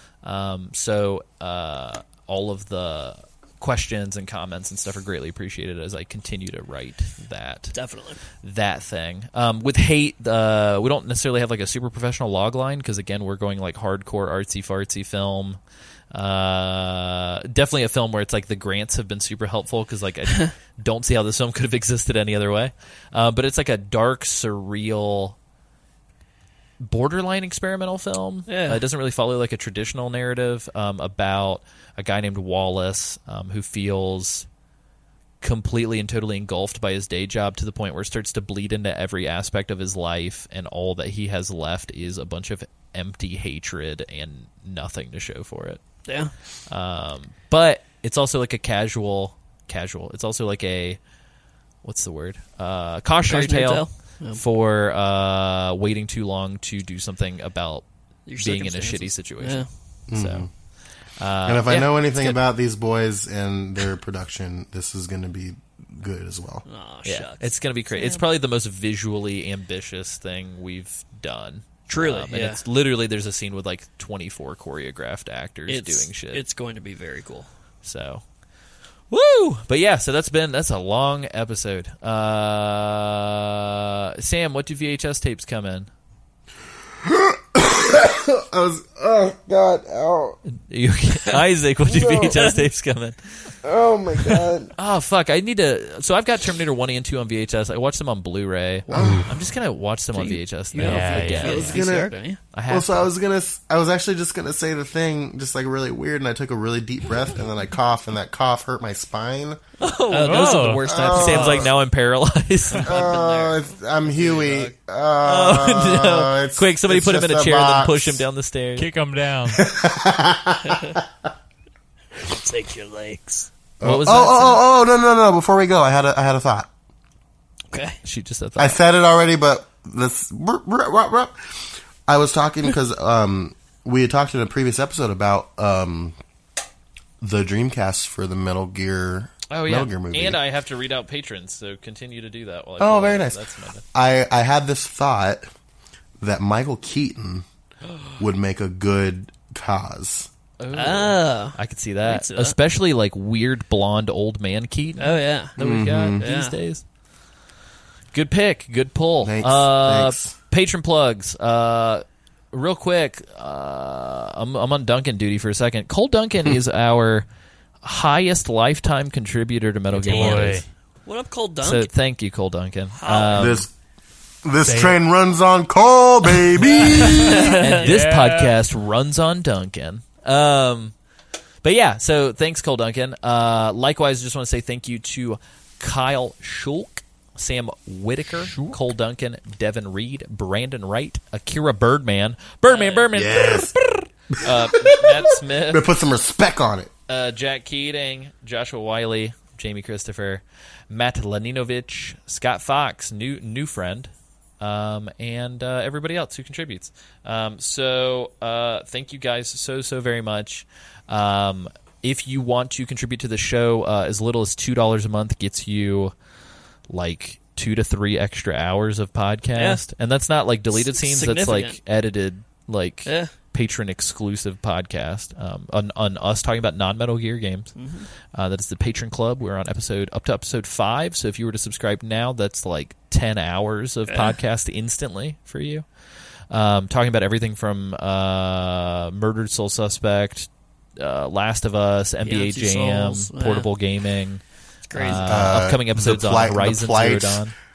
Um, so uh, all of the questions and comments and stuff are greatly appreciated as I continue to write that Definitely. that thing. Um, with hate, uh, we don't necessarily have like a super professional log line because again, we're going like hardcore artsy fartsy film. Uh, definitely a film where it's like the grants have been super helpful because like I don't see how this film could have existed any other way. Uh, but it's like a dark, surreal, borderline experimental film. Yeah. Uh, it doesn't really follow like a traditional narrative um, about a guy named Wallace um, who feels completely and totally engulfed by his day job to the point where it starts to bleed into every aspect of his life and all that he has left is a bunch of empty hatred and nothing to show for it Yeah. um, but it's also like a casual casual it's also like a what's the word uh, cautionary, Cautionary tale, tale. Yeah. for uh, waiting too long to do something about Your being in a shitty circumstances. situation so and if I yeah, know it's anything good. about these boys and their production, this is going to be good as well. Yeah. Aw, yeah, shucks. it's gonna be crazy. It's probably the most visually ambitious thing we've done. Um, Truly, and yeah. it's literally there's a scene with like 24 choreographed actors It's- doing shit. It's going to be very cool. so, woo! But yeah, so that's been that's a long episode. Uh, Sam, what do VHS tapes come in? I was, oh god, ow, You, Isaac, what do VHS tapes come in? oh my god. Oh fuck! I need to. So I've got Terminator one and two on VHS. I watched them on Blu-ray. I'm just gonna watch them on VHS now. Yeah, again. yeah. I was gonna- I have well, so to. I was gonna, s- I was actually just gonna say the thing, just like really weird, and I took a really deep breath, and then I cough, and that cough hurt my spine. Oh, those are the Oh. worst types. of Sam's like now I'm paralyzed. Oh, it's, I'm Huey. Oh, Oh, no. it's- Quick, somebody it's put him just in a chair and then box. push him down the stairs. Kick him down. Take your legs. What was Oh, that? oh, oh, oh, no, no, no! Before we go, I had a, I had a thought. Okay. She just said I that. said it already, but this. I was talking because um, we had talked in a previous episode about um, the Dreamcast for the Metal Gear. Oh yeah, Metal Gear movie. and I have to read out patrons, so continue to do that. While I Oh, pull very it. nice. That's my bad. I I had this thought that Michael Keaton would make a good cause. Ah. Oh. I could see that, see that. especially like weird blonde old man Keaton Oh, yeah. that we've got Mm-hmm. Yeah. these days. Good pick, good pull. Thanks, Uh, thanks. Patron plugs. Uh, real quick, uh, I'm, I'm on Duncan duty for a second. Cole Duncan Hmm. is our highest lifetime contributor to Metal Gear. Damn. Boy. Warriors. What up, Cold Dunk? So thank you, Cole Duncan. Um, this this say train runs on coal, baby. and this Yeah. podcast runs on Duncan. Um, but yeah, so thanks, Cole Duncan. Uh, likewise, just want to say thank you to Kyle Schulk Sam Whitaker, Cole Duncan, Devin Reed, Brandon Wright, Akira Birdman, Birdman, Birdman, Yes. uh, Matt Smith, But put some respect on it. uh, Jack Keating, Joshua Wiley, Jamie Christopher, Matt Laninovich, Scott Fox, new new friend, um, and uh, everybody else who contributes. Um, so uh, thank you guys so so very much. Um, if you want to contribute to the show, uh, as little as two dollars a month gets you like two to three extra hours of podcast, and that's not like deleted S- scenes. That's like significant. edited like Yeah. patron exclusive podcast um, on, on us talking about non Metal Gear games. Mm-hmm. Uh, that is the Patron Club. We're on episode up to episode five. So if you were to subscribe now, that's like ten hours of podcast instantly for you. Um, talking about everything from uh, Murdered Soul Suspect, uh, Last of Us, NBA Beyond Two Jam, Souls, yeah. Portable Gaming, It's crazy. uh, Uh, upcoming the episodes plight- on the Horizon Zero plights. Dawn.